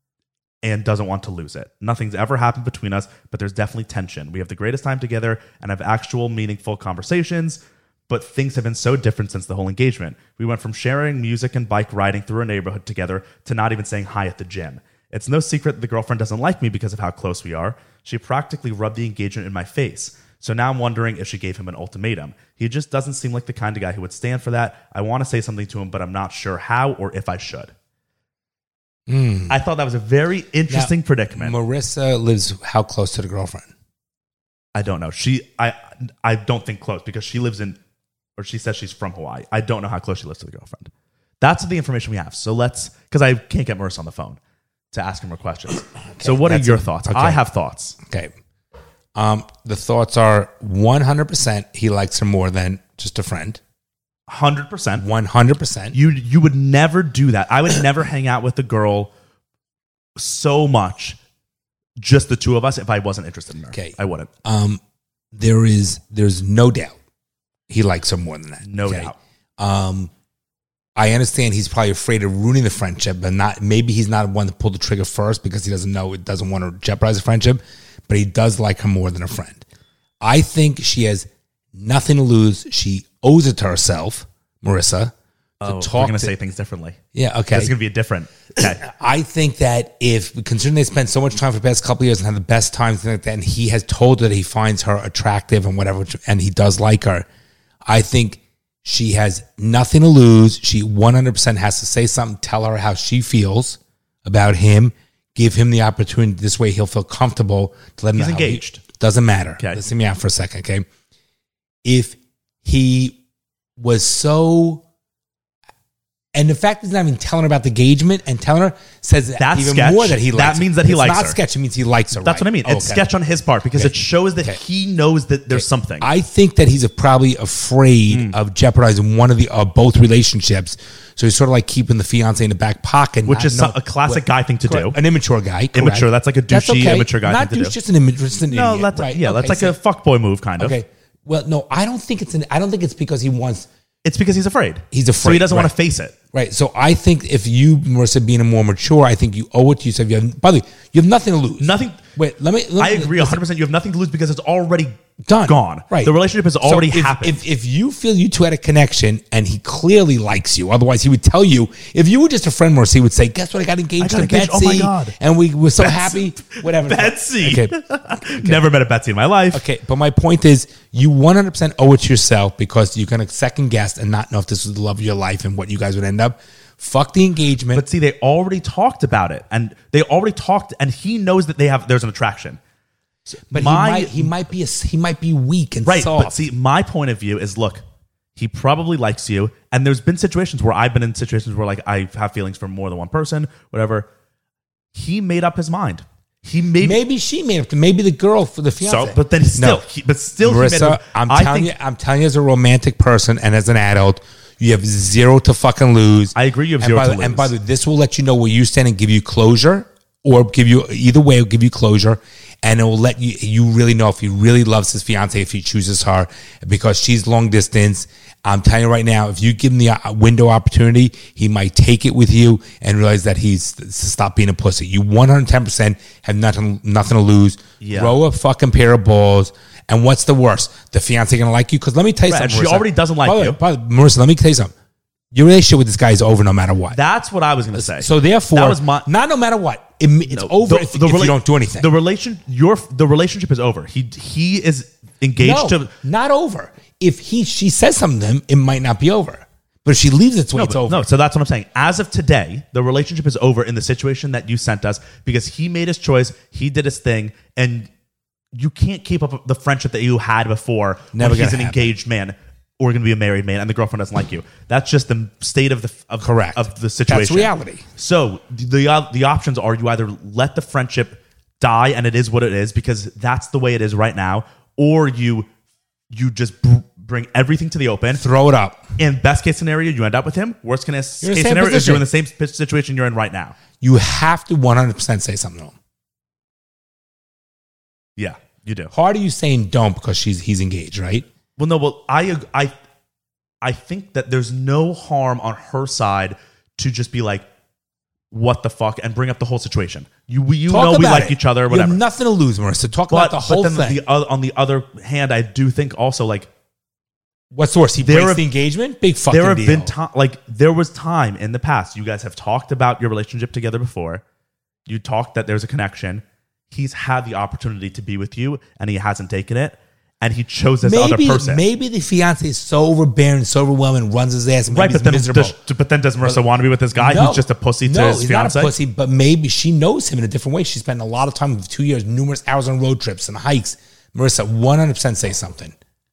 and doesn't want to lose it. Nothing's ever happened between us, but there's definitely tension. We have the greatest time together and have actual meaningful conversations, but things have been so different since the whole engagement. We went from sharing music and bike riding through a neighborhood together to not even saying hi at the gym. It's no secret the girlfriend doesn't like me because of how close we are. She practically rubbed the engagement in my face. So now I'm wondering if she gave him an ultimatum. He just doesn't seem like the kind of guy who would stand for that. I want to say something to him, but I'm not sure how or if I should. I thought that was a very interesting Now, predicament. Marissa lives how close to the girlfriend? I don't know. She I I don't think close because she lives in or she says she's from Hawaii. I don't know how close she lives to the girlfriend. That's the information we have. So let's because I can't get Marissa on the phone to ask him her questions. so what are that's your it. thoughts? Okay. I have thoughts. Okay. Um, the thoughts are 100% he likes her more than just a friend. Hundred percent. 100%. You you would never do that. I would never hang out with a girl so much, just the two of us, if I wasn't interested in her. Okay. I wouldn't. um, there is there's no doubt he likes her more than that. No doubt. Um, I understand he's probably afraid of ruining the friendship, but not maybe he's not one to pull the trigger first because he doesn't know it doesn't want to jeopardize the friendship, but he does like her more than a friend. I think she has nothing to lose. She owes it to herself, Marissa, Oh, to we're talk gonna to. say things differently. yeah, okay. It's gonna be a different. Okay. I think that if considering they spent so much time for the past couple of years and had the best times and things like that, and he has told her that he finds her attractive and whatever, and he does like her, I think she has nothing to lose. She 100% has to say something, tell her how she feels about him, give him the opportunity. This way, he'll feel comfortable to let him. He's know how he- engaged. doesn't matter. Okay. Listen me out for a second, okay? If he was so and the fact he's not even telling her about the engagement and telling her says That's even sketch. more that he That likes her. means that he It's likes not her. sketch. It means he likes her. That's right? what I mean. Oh, It's okay. sketch on his part because Okay. it shows that Okay. he knows that there's something. I think that he's probably afraid Mm. of jeopardizing one of the uh, both relationships. So he's sort of like keeping the fiance in the back pocket, which not is know- a classic guy thing to do. Correct. An immature guy. correct. Immature, that's like a douchey, immature guy Not thing to douche, do. Just an immature. Just an no, idiot, that's right? yeah, Okay, that's like so- a fuckboy move, kind of. Okay. Well, no, I don't think it's an. I don't think it's because he wants. It's because he's afraid. He's so he afraid, doesn't want right. to face it. Right. So I think if you, Marissa, being a more mature, I think you owe it to yourself. You have, by the way, you have nothing to lose. Nothing. Wait. Let me. I Let me agree, 100. percent You have nothing to lose because it's already Done. gone. Right. The relationship has So already if, happened. If, if you feel you two had a connection and he clearly likes you, otherwise he would tell you. If you were just a friend, Marissa, he would say, "Guess what? I got engaged I got to engaged. Oh Betsy. my God. And we were so happy. Whatever. Betsy. Okay. Never met a Betsy in my life. Okay, but my point is, you 100% owe it to yourself because you can second guess and not know if this was the love of your life and what you guys would end up. Fuck the engagement. But see, they already talked about it, and they already talked, and he knows that they have. There's an attraction. But My- he might he might be a, he might be weak and Right. soft. But see, my point of view is look, he probably likes you. And there's been situations where I've been in situations where like I have feelings for more than one person, whatever. He made up his mind. He made maybe she made up. Maybe the girl for the so, fiance. but then still, he, but still, he made Marissa, up- I'm I telling think- you, I'm telling you, as a romantic person and as an adult, you have zero to fucking lose. I agree you have and zero by to the, And lose. by the way, this will let you know where you stand and give you closure, or give you either way, it'll give you closure, and it will let you you really know if he really loves his fiance, if he chooses her, because she's long distance. I'm telling you right now, if you give him the uh, window opportunity, he might take it with you and realize that he's stop being a pussy. You 110 percent have nothing nothing to lose. Yeah. Grow a fucking pair of balls. And what's the worst? The fiance gonna like you? Because let me tell you Right, and something. she Marissa. already doesn't like By the way, you. by the- Marissa, let me tell you something. Your relationship with this guy is over no matter what. that's what I was going to say. so therefore, that was my. not no matter what. It, it's over if, if rela- you don't do anything. The relation, your the relationship is over. He he is engaged no, to not over. If he she says something to him, it might not be over But if she leaves, it's way it's but- over. No, so that's what I'm saying. As of today, the relationship is over in the situation that you sent us because he made his choice, he did his thing, and you can't keep up the friendship that you had before. Never when he's gonna an happen. engaged man or going to be a married man, and the girlfriend doesn't like you. That's just the state of the of, Correct. of the That's situation. reality. So the uh, the- the options are you either let the friendship die and it is what it is because that's the way it is right now, or you you just br- bring everything to the open Throw it up. in best case scenario, you end up with him. Worst case, You're in the case same scenario is position. you're in the same p- situation you're in right now. You have to 100% say something to him. Yeah, you do. Hard are you saying don't because she's he's engaged, right? Well, no, well, I, ag- I, I think that there's no harm on her side to just be like, "What the fuck," and bring up the whole situation. You, we, you know, we about like it. each other, You whatever. have nothing to lose, Marissa. Talk but, about the whole but then thing. the other, on the other hand, I do think also like What's worse? He There breaks have- the engagement? Big fucking there have deal. been time like there was time in the past you guys have talked about your relationship together before you talked that there's a connection he's had the opportunity to be with you and he hasn't taken it and he chose this other maybe, person maybe the fiance is so overbearing, so overwhelming, runs his ass, and right maybe but he's then, miserable. does, but then does marissa want to be with this guy No. who's just a pussy to no, his he's fiance not a pussy, but maybe she knows him in a different way. She spent a lot of time, two years, numerous hours on road trips and hikes. Marissa, one hundred percent, say something.